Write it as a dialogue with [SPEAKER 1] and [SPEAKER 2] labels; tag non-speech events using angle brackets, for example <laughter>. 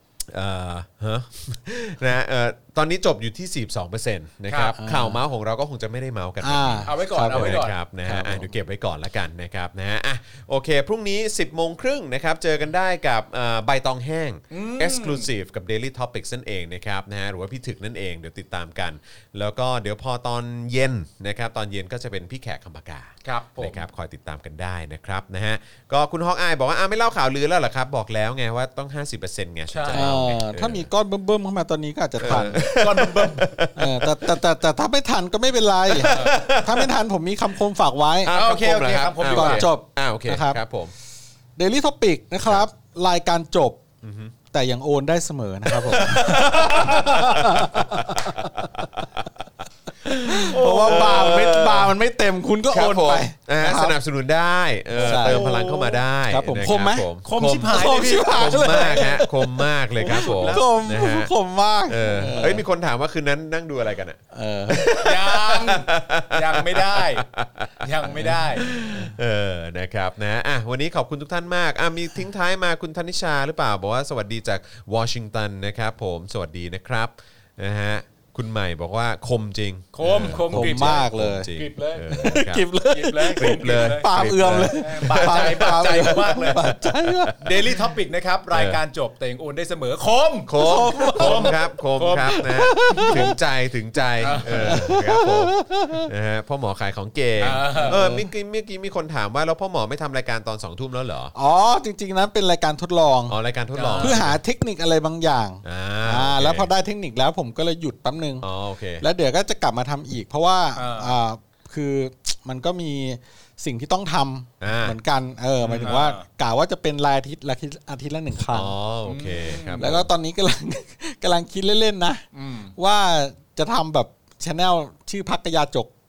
[SPEAKER 1] เอ่อฮะ <laughs> นะเอ่อตอนนี้จบอยู่ที่ 42%นะครับข่าวเมาส์ของเราก็คงจะไม่ได้เมาส์กันแบบ
[SPEAKER 2] อ่า
[SPEAKER 1] นี้
[SPEAKER 3] เอาไว้ก่อนเอาไว้ก่อน
[SPEAKER 1] ครับนะ
[SPEAKER 2] ครั
[SPEAKER 1] ฮะ
[SPEAKER 2] บ
[SPEAKER 1] อ่ะ
[SPEAKER 2] ผม
[SPEAKER 1] เดี๋ยวเก็บไว้ก่อนละกันนะครับนะฮะอ่ะโอเค พรุ่งนี้ 10บโมงครึ่งนะครับ เจอกันได้กับเอ่อใบตองแห้ง Exclusive กับ Daily Topics นั่นเองนะครับนะฮะหรือว่าพี่ถึกนั่นเองเดี๋ยวติดตามกัน แล้วก็เดี๋ยวพอตอนเย็นนะครับ ตอนเย็นก็จะเป็นพี่แขกคำปากา
[SPEAKER 3] ครับผม
[SPEAKER 1] นะครับคอยติดตามกันได้นะครับนะฮะก็คุณฮอกอายบอกว่าอ้าวไม่เล่าข่าวลือแล้วเหรอครับ บอกแล้วไงว่าต้อง 50%ไงถึงจะ
[SPEAKER 2] เอ
[SPEAKER 1] เล่าไง
[SPEAKER 2] อ
[SPEAKER 1] เออ
[SPEAKER 2] ถ้ามีก้อนเบิ่มๆเข้ามาตอนนี้ก็อาจจะทัน
[SPEAKER 3] ก้อนเบิ่ม
[SPEAKER 2] เออแต่แต่แต่แต่ถ้าไม่ทันก็ไม่เป็นไร ถ้าไม่ทันผมมีคำคมฝากไว้
[SPEAKER 1] อ่ะ
[SPEAKER 3] าโอเค
[SPEAKER 1] คำมห
[SPEAKER 3] โอเคครับผมดีก
[SPEAKER 2] ก่
[SPEAKER 3] ว่า
[SPEAKER 2] อนจบ
[SPEAKER 1] อ่าโอเค
[SPEAKER 2] นะครับ
[SPEAKER 1] ครับผม
[SPEAKER 2] Daily Topic นะครับ รายการจบ แต่ยังโอนได้เสมอนะครับผม เพราะว่าบาร์ไม่บาร์มันไม่เต็มคุณก็
[SPEAKER 1] ค
[SPEAKER 2] โอ
[SPEAKER 1] รับ
[SPEAKER 2] น
[SPEAKER 1] ผม
[SPEAKER 2] ไป
[SPEAKER 1] นะฮะ
[SPEAKER 2] ค
[SPEAKER 1] ส
[SPEAKER 2] รับ
[SPEAKER 1] นับสนุนได้เออ
[SPEAKER 2] ใช่
[SPEAKER 1] เติมพลังเข้ามาได้
[SPEAKER 2] ครับผม
[SPEAKER 1] นะ
[SPEAKER 2] คมไหม
[SPEAKER 1] ค
[SPEAKER 3] ค
[SPEAKER 1] ม
[SPEAKER 3] มชิบหาย
[SPEAKER 1] ค
[SPEAKER 3] เล
[SPEAKER 1] ม
[SPEAKER 3] ยพี่
[SPEAKER 1] ชิบหายคมมากฮะคมมากเลยครับผม
[SPEAKER 2] ขม
[SPEAKER 1] นะฮะ
[SPEAKER 2] ขมมาก
[SPEAKER 1] เออเฮ้ยมีคนถามว่าคืนนั้นนั่งดูอะไรกันอ่ะ
[SPEAKER 2] เออ
[SPEAKER 3] ยังยังไม่ได้ ยังไม่ได้
[SPEAKER 1] เออนะครับนะอ่ะวันนี้ขอบคุณทุกท่านมากอ่ะมีทิ้งท้ายมาคุณธนิชาหรือเปล่าบอกว่าสวัสดีจากวอชิงตันนะครับผมสวัสดีนะครับนะฮะคุณใหม่บอกว่าคมจริง
[SPEAKER 3] คมคม
[SPEAKER 2] คม
[SPEAKER 3] กริบ
[SPEAKER 2] มาก เลย
[SPEAKER 1] คมจริง
[SPEAKER 3] กริบเลย
[SPEAKER 1] ออนะครับ
[SPEAKER 2] กิบเลย
[SPEAKER 3] กริบเลย
[SPEAKER 1] กริบเลย
[SPEAKER 2] ปากเอือมเลย
[SPEAKER 3] ปากใจปากใจผมมากเลย
[SPEAKER 2] ปากใจมาก
[SPEAKER 3] Daily Topic นะครับ รายการจบแต่ยังโอนได้เสมอคม
[SPEAKER 1] คมคมครับคม
[SPEAKER 3] คม
[SPEAKER 1] ครับนะฮะถึงใจถึงใจเออครับผมนะฮะพ่อหมอขายของเก่งเออเมื่อกี้เมื่อกี้มีคนถามว่าแล้วพ่อหมอไม่ทำรายการตอนสองทุ่มแล้วเหรอ
[SPEAKER 2] อ๋อ จริง ๆ นั้นเป็นรายการทดลอง
[SPEAKER 1] อ๋อรายการทดลอง
[SPEAKER 2] เพื่อหาเทคนิคอะไรบางอย่าง
[SPEAKER 1] อ่า
[SPEAKER 2] อ่า
[SPEAKER 1] โเค
[SPEAKER 2] แล้วพอได้เทคนิคแล้วผมก็เลยหยุดแป๊บนึง
[SPEAKER 1] อ๋อโอเค
[SPEAKER 2] แล้วเดี๋ยวก็จะกลับมาทำอีก เพราะว่า
[SPEAKER 3] อ่า
[SPEAKER 2] อ่าคือ มันก็มีสิ่งที่ต้องทำ
[SPEAKER 1] อ่า
[SPEAKER 2] เหมือนกันเออหมายถึงว่ากล่าวว่าจะเป็นรายอาทิตย์ละอาทิตย์ละหนึ่งครั้ง
[SPEAKER 1] อ๋อโอเคครับ
[SPEAKER 2] แล้วก็ตอนนี้กำลัง <laughs> กำลังคิดเล่นๆนะว่าจะทำแบบชแนลชื่อพักกะยาจก